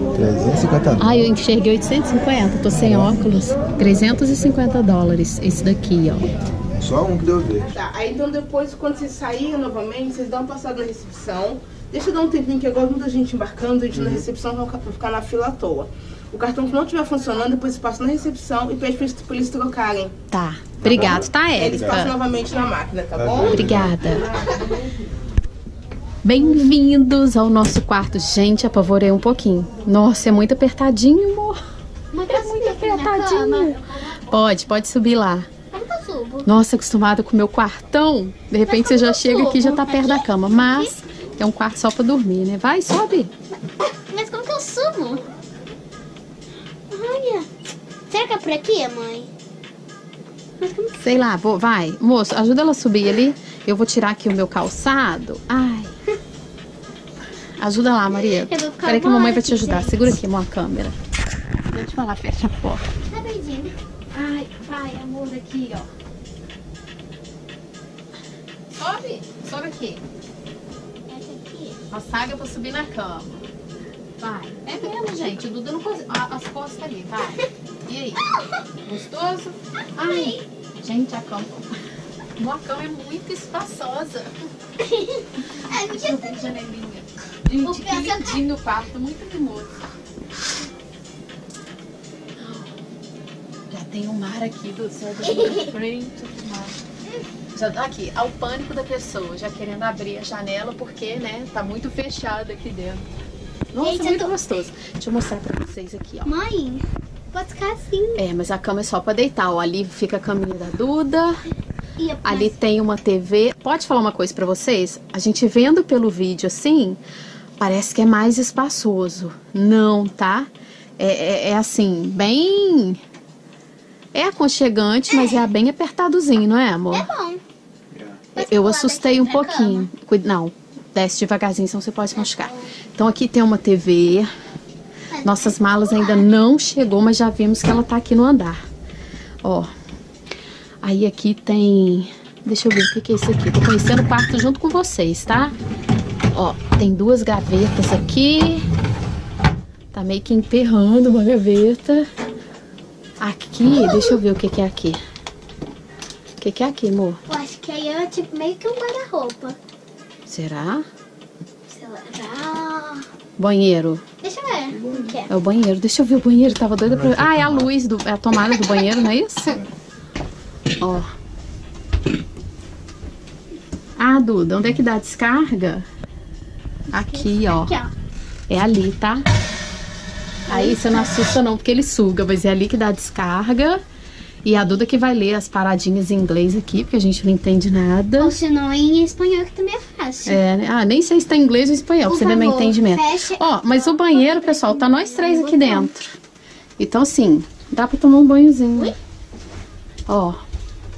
350 Ah, eu enxerguei 850, tô sem óculos. 350 dólares, esse daqui, ó. Só um que deu ver. Tá, aí então depois, quando vocês saírem novamente, vocês dão uma passada na recepção. Deixa eu dar um tempinho que agora muita gente embarcando, a gente na recepção vai ficar na fila à toa. O cartão que não estiver funcionando, depois você passa na recepção e pede pra eles, trocarem. Tá. Obrigado, tá, Eles passam Érica? novamente na máquina, tá bom? Obrigada. Bem-vindos ao nosso quarto. Gente, apavorei um pouquinho. Nossa, é muito apertadinho, amor. É muito apertadinho. Pode, pode subir lá. Como que eu subo? Nossa, acostumada com o meu quartão. De repente você já chega aqui e já tá perto da cama. Mas é um quarto só pra dormir, né? Vai, sobe. Mas como que eu subo? Olha. Será que é por aqui, mãe? Sei lá, vou, vai. Moço, ajuda ela a subir ali. Eu vou tirar aqui o meu calçado. Ai. Ajuda lá, Maria. Peraí que a mamãe vai te ajudar. aqui, Segura aqui, amor, a câmera. Deixa eu te falar, fecha a porta. Rapidinho. Ai, vai, amor, aqui, ó. Sobe, sobe aqui. Essa aqui. A saga pra subir na cama. Vai. É mesmo, gente. O Duda não consegue. a- As costas ali, vai. E aí? Gostoso? Ai. Gente, a cama. A cama é muito espaçosa. Deixa eu ver a janelinha. Gente, que lindinho o quarto. Muito mimoso. Já tem um mar aqui do céu minha frente. do mar. Já tá aqui, ao pânico da pessoa, já querendo abrir a janela porque, né, tá muito fechado aqui dentro. Nossa, Gente, muito tô- gostoso. Deixa eu mostrar pra vocês aqui, ó. Mãe, pode ficar assim. É, mas a cama é só pra deitar, ó. Ali fica a caminha da Duda. E Ali tem uma TV. Pode falar uma coisa pra vocês? A gente vendo pelo vídeo assim, parece que é mais espaçoso. Não, tá? É, é- é assim, bem. É aconchegante, mas é bem apertadozinho, não é, amor? É bom. Mas Eu assustei um pouquinho. Não, desce devagarzinho, senão você pode se machucar. Então aqui tem uma TV. Nossas malas ainda não chegou, mas já vimos que ela tá aqui no andar. Ó. Aí aqui tem. Deixa eu ver o que, que é isso aqui. Tô conhecendo o quarto junto com vocês, tá? Ó, tem duas gavetas aqui. Tá meio que emperrando uma gaveta. Aqui, deixa eu ver o que, que é aqui. O que, que é aqui, amor? Eu acho que aí é tipo meio que um guarda-roupa. Será? Ah, Banheiro. Deixa eu ver é. É o banheiro. Deixa eu ver o banheiro. Tava doida pra. Ah, é a luz, do... é a tomada do banheiro, não é isso? Ó. Ah, Duda, onde é que dá a descarga? Aqui, ó. Aqui, ó. É ali, tá? Aí você não assusta não, porque ele suga, mas é ali que dá a descarga. E a Duda que vai ler as paradinhas em inglês aqui, porque a gente não entende nada. Ou se não, em espanhol que também é fácil. É, né? Ah, nem sei se tá em inglês ou espanhol, Por pra você ter meu favor, entendimento. Ó, mas o banheiro, pessoal, tá nós três aqui dentro. Então, assim, dá pra tomar um banhozinho. Ó,